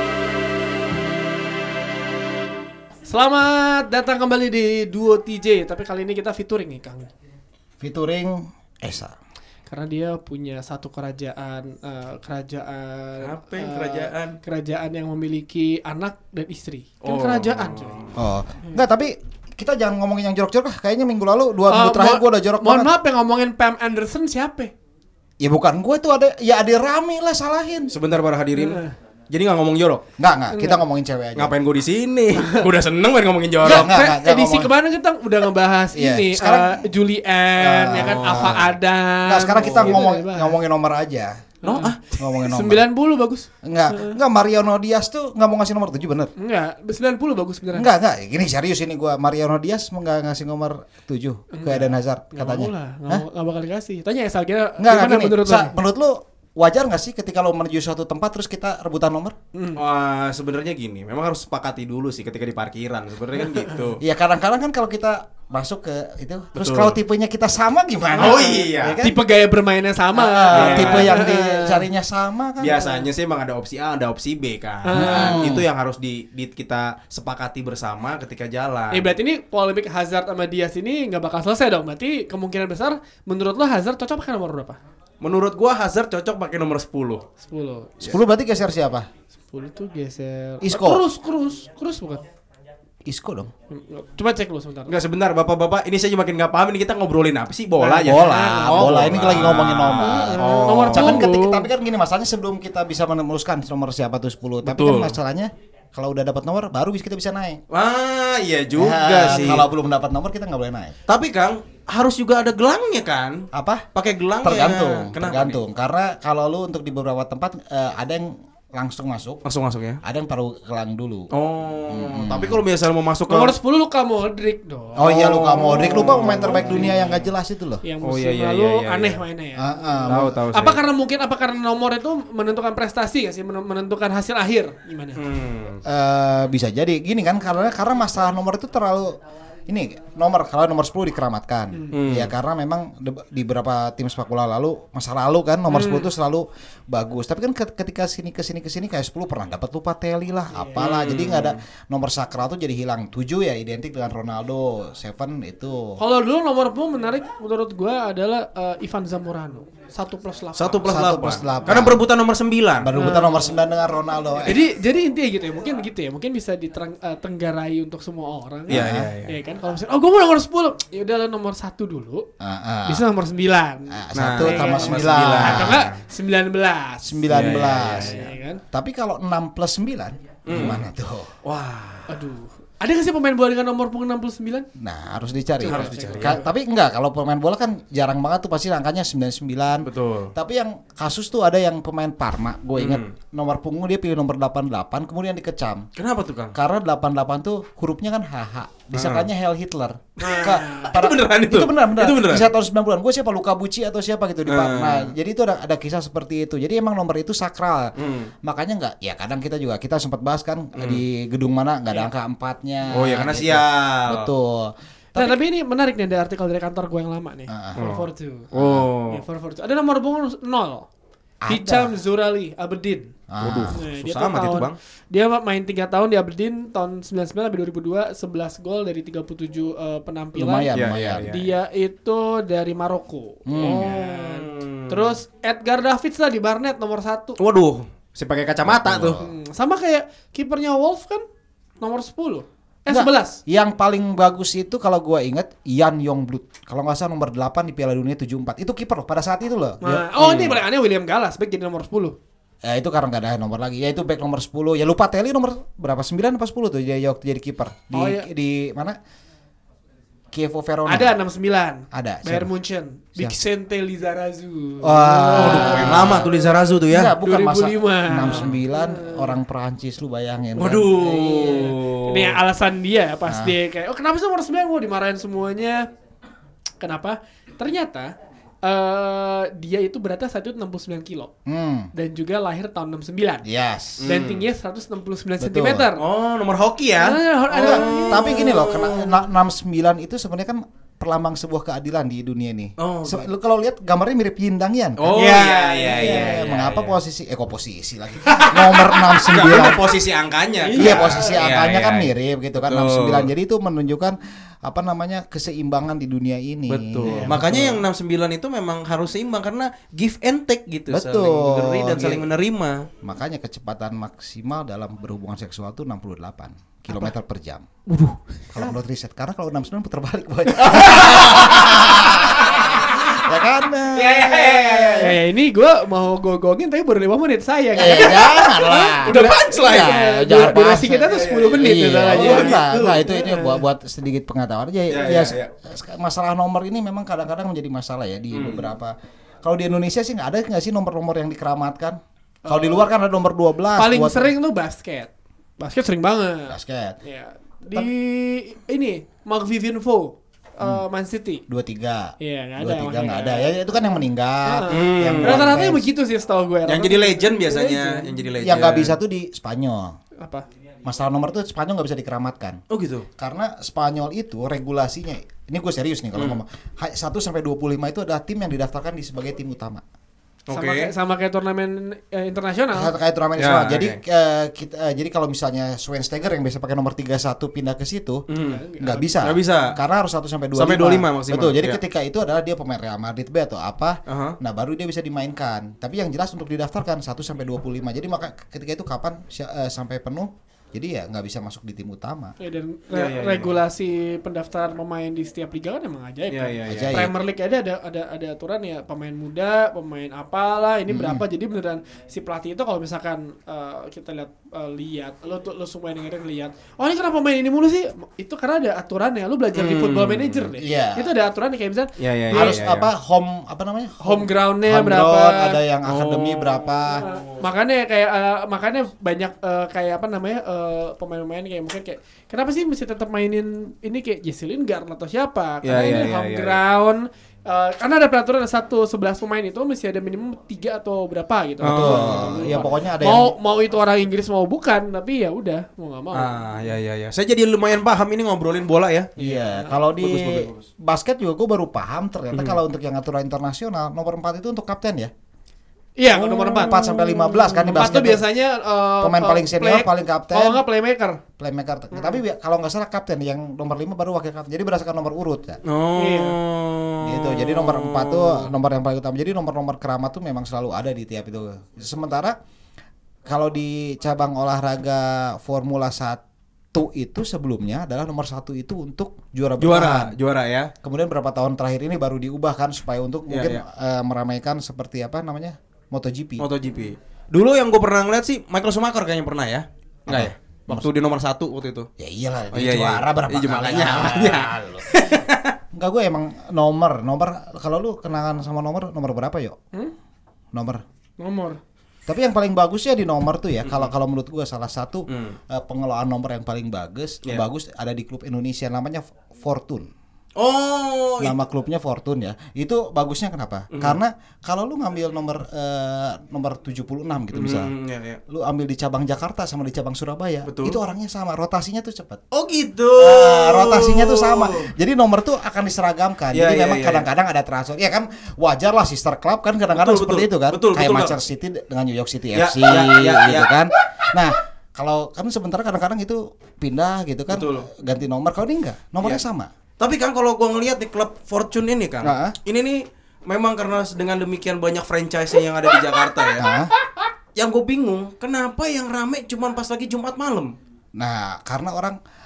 Selamat datang kembali di Duo TJ, tapi kali ini kita featuring nih Kang. featuring Esa. Karena dia punya satu kerajaan eh, kerajaan Apa yang eh, kerajaan? kerajaan yang memiliki anak dan istri. Kan Oh. kerajaan, coy. Oh, enggak tapi kita jangan ngomongin yang jorok-jorok. ah. Kayaknya minggu lalu dua minggu Eh, terakhir mo- gua udah jorok Mohon banget. maaf yang ngomongin Pam Anderson siapa? Ya bukan gue tuh ada ya ada Rami lah salahin. Sebentar para hadirin. Heeh. Jadi nggak ngomong jorok. Enggak enggak, kita ngomongin cewek aja. Ngapain gue di sini? Gua Iya. udah seneng banget ngomongin Enggak, jorok. enggak, enggak, enggak edisi ngomong. kemarin kita udah ngebahas Iya, ini sekarang- eh, Julian ya kan Ava Adam. Enggak, sekarang kita Gitu ngomong ya, Bang. ngomongin nomor aja. No, ah. Ngomongin nomor. 90 bagus. Enggak, enggak Mariano Diaz tuh enggak mau ngasih nomor 7 bener. Enggak, 90 bagus beneran. Enggak, enggak. Gini serius ini gua Mariano Diaz mau enggak ngasih nomor 7 ke Eden Hazard Nggak mau katanya. lah, nggak mau- nggak bakal dikasih. Tanya ya Salgira, Enggak, enggak gimana gini. menurut Menurut, lo? menurut lu wajar enggak sih ketika lo menuju suatu tempat terus kita rebutan nomor? Hmm. Wah, sebenarnya gini, memang harus sepakati dulu sih ketika di parkiran. Sebenarnya kan gitu. Iya kadang-kadang kan kalau kita masuk ke itu terus Betul. kalau tipenya kita sama gimana? Oh, Ya iya. kan? Tipe gaya bermainnya sama. Ah, ya. tipe yang Ah, dicarinya sama kan. Biasanya sih emang ada opsi A, ada opsi B kan. Hmm. Itu yang harus di, di- kita sepakati bersama ketika jalan. Eh berarti ini polemik Hazard sama Diaz ini nggak bakal selesai dong. Berarti kemungkinan besar menurut lo Hazard cocok pakai nomor berapa? Menurut gua Hazard cocok pakai nomor 10. 10. 10 berarti geser siapa? 10 tuh geser. Isco. Krus, Krus, Krus bukan. Isco dong. Coba cek lu sebentar. Enggak sebentar, bapak-bapak. Ini saya makin nggak paham. Ini kita ngobrolin apa sih? Bola ya? bola, Ah, Oh, bola. Ini lagi ngomongin nomor. Oh. Nomor Jangan punggung. ketika tapi kan gini masalahnya sebelum kita bisa menemuskan nomor siapa tuh 10. Tapi kan Betul. masalahnya kalau udah dapat nomor baru kita bisa naik. Wah, iya juga Nah, sih. Kalau belum dapat nomor kita nggak boleh naik. Tapi Kang, harus juga ada gelangnya kan? Apa? Pakai gelangnya. Tergantung, Kenapa tergantung. Karena kalau lu untuk di beberapa tempat eh, ada yang langsung masuk, nih? Langsung masuk ya. ada yang paruh kelang dulu. Oh, tapi kalau misalnya mau masuk ke Nomor 10 Luka Modric dong. Oh, iya luka Modric lupa pemain terbaik dunia yang gak jelas itu loh. Yang Oh, musim iya, iya, lalu iya, iya, aneh iya. mainnya ya. Ah, ah, tahu tahu apa saya. karena mungkin apa karena nomor itu menentukan prestasi gak sih Men- menentukan hasil akhir gimana? Hmm. eh, bisa jadi gini kan karena karena masalah nomor itu terlalu ini nomor kalau nomor 10 dikeramatkan. Hmm. Ya karena memang de- di beberapa tim sepak bola lalu masa lalu kan nomor Hmm. 10 itu selalu bagus. Tapi kan ket- ketika sini ke sini ke sini kayak 10 pernah dapat lupa Teli lah, Iya. apalah. Jadi nggak Hmm. ada nomor sakral tuh jadi hilang. 7 ya identik dengan Ronaldo, 7 itu. Kalau dulu nomor pun menarik menurut gua adalah eh, Ivan Zamorano satu plus 8. Satu plus Satu delapan. plus delapan. Karena berebutan nomor sembilan. Berebutan nomor 9 dengan Ronaldo. Eh, Jadi jadi intinya gitu ya mungkin gitu ya mungkin bisa ditenggarai untuk semua orang. ya. Iya, iya, iya. Ya kan kalau misalnya oh gua mau nomor 10 ya udah lah nomor 1 dulu. ah, ah. Bisa nomor 9. Ah, Nah, satu iya, tambah iya. sembilan. Sembilan. Atau enggak 19. Sembilan belas. Ya, iya. kan? Tapi kalau enam plus sembilan, Hmm. gimana tuh? Wah. Aduh. Ada gak sih pemain bola dengan nomor punggung 69? Nah harus dicari. Harus dicari. Ka- tapi enggak kalau pemain bola kan jarang banget tuh pasti angkanya 99. Betul. Tapi yang kasus tuh ada yang pemain Parma, gue inget Hmm. nomor punggung dia pilih nomor 88 kemudian dikecam. Kenapa tuh Kang? Karena 88 tuh hurufnya kan HH. Disangkanya Hell Hitler. Ka- Ah. Itu beneran itu? Itu beneran, beneran. Itu beneran? Ah. Di saat tahun 90-an. Gue siapa Luka Buci atau siapa gitu di Pak. Nah, jadi itu ada ada kisah seperti itu. Jadi emang nomor itu sakral. Hmm. Makanya nggak ya kadang kita juga kita sempat bahas kan di gedung mana nggak ada angka empatnya. Iya. Oh ya karena gitu. sial. Betul. Nah, tapi ini menarik nih ada artikel dari kantor gue yang lama nih. 442. Ah, Oh. Ya, 442. Ada nomor punggung 0. Hicam Zurali Aberdeen. Ah. Waduh, Nah, dia susah tuh amat itu tahun- Bang. Dia main 3 tahun di Aberdeen tahun 99 sampai 2002, 11 gol dari 37 eh, penampilan. Lumayan, Iya, lumayan. iya, Dia itu dari Maroko. Kan. Hmm. Terus Edgar Davids lah di Barnet nomor 1. Waduh, si pakai kacamata tuh. Sama kayak kipernya Wolf kan nomor 10. Eh Nggak, 11. Yang paling bagus itu kalau gua inget Ian Yongblood. Kalau nggak salah nomor 8 di Piala Dunia 74. Itu kiper loh pada saat itu loh. Nah, oh iya. ini paling aneh William Gallas back jadi nomor 10. Ya itu karena nggak ada nomor lagi. Ya itu back nomor 10. Ya lupa Teli nomor berapa? 9 apa 10 tuh dia waktu jadi kiper. Di Oh, iya. di mana? Kievo Verona. Ada 69. Bayern Ada, siapa? Munchen. Siapa? Vicente Lizarazu. Waduh, Wah. pemain lama tuh Liza Razu tuh Enggak, ya. bukan masa 2005. 69 orang Perancis lu bayangin. kan? iya. Waduh. Ini alasan dia ya, Ah. pas dia kayak oh kenapa sih nomor 9 gua dimarahin semuanya. Kenapa? Ternyata eh dia itu beratnya 169 kilo Hmm. dan juga lahir tahun 69. Yes. Dan tingginya 169 Iya. Hmm. Betul. iya. cm. Oh, nomor hoki ya. Ah, ada- Hmm. Enggak, tapi gini loh, kena na- 69 itu sebenarnya kan perlambang sebuah keadilan di dunia ini. Oh, Se- oke. lu kalau lihat gambarnya mirip Yin Dang Yang. kan? Oh Iya, iya iya Iya, iya. iya, mengapa iya. posisi eh kok posisi lagi. Nomor Enggak, 69. memang posisi angkanya. kan? Iya posisi Iya, angkanya iya, kan iya. mirip gitu kan Betul. 69. Jadi itu menunjukkan apa namanya keseimbangan di dunia ini. Iya, Betul. Makanya betul. yang 69 itu memang harus seimbang karena give and take gitu, saling Betul. memberi dan saling Iya. menerima. makanya kecepatan maksimal dalam berhubungan seksual itu 68 km per jam. Kalau menurut riset karena kalau 69 putar balik boy. ya kan? Iya iya iya. iya. Ya, ya, ini gue mau gogongin tapi baru 5 menit saya. kan? Eh, jangan lah. Udah punchline. Iya, Ya, jangan du- durasi punchline. kita tuh 10 menit ya, Iya, misalnya. iya, gitu. enggak, enggak, itu itu buat buat sedikit pengetahuan aja. Iya, ya, iya, se- iya. se- masalah nomor ini memang kadang-kadang menjadi masalah ya di Hmm. beberapa. Kalau di Indonesia sih nggak ada nggak sih nomor-nomor yang dikeramatkan. Kalau di luar kan ada nomor 12 Eh, Paling buat sering tuh basket. Basket sering banget. basket. Ya. Iya. Di ini Mark Vivinfo eh, Hmm. Man City. 23. Iya, nggak ada Dua tiga makanya. nggak ada. Ya itu kan yang meninggal. Heeh. Yang Rata-rata yang begitu sih setahu gue. Hmm. Yang Rata-rata jadi legend biasanya, yang jadi legend. yang nggak bisa tuh di Spanyol. apa? Masalah nomor tuh Spanyol nggak bisa dikeramatkan. Oh gitu. Karena Spanyol itu regulasinya ini gue serius nih kalau Hmm. ngomong 1 sampai 25 itu ada tim yang didaftarkan di sebagai tim utama. Sama Oke. kayak sama kayak turnamen eh, internasional. Kayak turnamen Ya, nasional. Jadi oke. eh, kita eh, jadi kalau misalnya Schweinsteiger yang biasa pakai nomor 31 pindah ke situ nggak bisa. Hmm. Nggak bisa. Karena harus 1 sampai 25. Sampai 25 maksimal. Betul. Jadi Iya. ketika itu adalah dia pemain Real Madrid B atau apa. Aha. Nah, baru dia bisa dimainkan. Tapi yang jelas untuk didaftarkan 1 sampai 25. Jadi maka ketika itu kapan si- eh, sampai penuh? Jadi ya nggak bisa masuk di tim utama. Ya, dan re- Ya, ya, ya. regulasi pendaftaran pemain di setiap liga kan emang ajaib. Iya kan? iya iya. Ajaib. Premier League ada ada ada ada aturan ya pemain muda, pemain apalah ini Hmm. berapa. Jadi beneran si pelatih itu kalau misalkan eh, kita lihat eh, lihat lo tuh lo semua yang dengerin lihat, oh ini kenapa main ini mulu sih? Itu karena ada aturannya. Lo belajar di Hmm. Football Manager deh. Iya. Itu ada aturannya kayak misalnya Iya iya. harus iya, iya. apa home apa namanya Home ground-nya home berapa? Oh. ground, ada yang akademi berapa Uh, makanya kayak uh, makanya banyak uh, kayak apa namanya uh, pemain-pemain kayak mungkin kayak kenapa sih mesti tetap mainin ini kayak Jesse Lingard atau siapa karena Ya, ya, ini ya, home ya, ya. ground Uh, karena ada peraturan ada satu sebelas pemain itu mesti ada minimum tiga atau berapa gitu. Oh, Atau- ya, pokoknya ada mau mau itu orang Inggris mau bukan tapi ya udah mau nggak mau. Ah iya iya iya. Saya jadi lumayan paham ini ngobrolin bola ya. Iya, kalau di Bagus, bagus, bagus. basket juga gue baru Hmm. paham ternyata kalau untuk yang aturan internasional nomor 4 itu untuk kapten ya. Iya nomor empat. 4 sampai 15 kan di Empat basket. tuh biasanya uh, Pemain uh, paling senior, play- paling kapten. Kalau nggak playmaker. playmaker. Hmm. Tapi bi- kalau nggak salah kapten yang nomor 5 baru wakil kapten. Jadi berdasarkan nomor urut ya. Oh. Iya. Gitu. Jadi nomor 4 tuh nomor yang paling utama. Jadi nomor-nomor keramat tuh memang selalu ada di tiap itu. Sementara kalau di cabang olahraga Formula 1 itu sebelumnya adalah nomor satu itu untuk juara bertahan. juara juara ya. Kemudian berapa tahun terakhir ini baru diubahkan supaya untuk Iya, mungkin iya. eh, meramaikan seperti apa namanya MotoGP. MotoGP. Dulu yang gue pernah ngeliat sih Michael Schumacher kayaknya pernah ya. Enggak ya? Waktu di nomor satu waktu itu. ya iyalah, Oh, dia iya, iya. juara berapa Iya, kali? makanya, Ah, makanya. lu. Enggak gue emang nomor, nomor kalau lu kenangan sama nomor nomor berapa yuk? Hmm? Nomor. Nomor. Tapi yang paling bagusnya di nomor tuh ya kalau kalau menurut gue salah satu Hmm. eh, pengelolaan nomor yang paling bagus Iya. bagus ada di klub Indonesia namanya F- Fortune. Oh, i- nama klubnya Fortune ya. Itu bagusnya kenapa? Karena kalau lu ngambil nomor eh, nomor 76 gitu misalnya. Hmm, iya, iya. Lu ambil di cabang Jakarta sama di cabang Surabaya, Betul. itu orangnya sama, rotasinya tuh cepat. Oh gitu. Ah, rotasinya tuh sama. Jadi nomor tuh akan diseragamkan. Oh. Iya, Jadi iya, memang iya, kadang-kadang ada transfer. Ya kan wajar lah sister club kan kadang-kadang Betul, seperti betul. itu kan. Betul, Kayak betul, Manchester City dengan New York City Ya, FC ya, ya, gitu ya. kan. Nah, kalau kan sebentar kadang-kadang itu pindah gitu kan Betul. ganti nomor kalau ini enggak nomornya Iya. sama Tapi kan kalau gua ngelihat di klub Fortune ini kan, Ah. ini nih memang karena dengan demikian banyak franchise yang ada di Jakarta ya. nah Yang gue bingung, kenapa yang rame cuman pas lagi Jumat malam? Nah, karena orang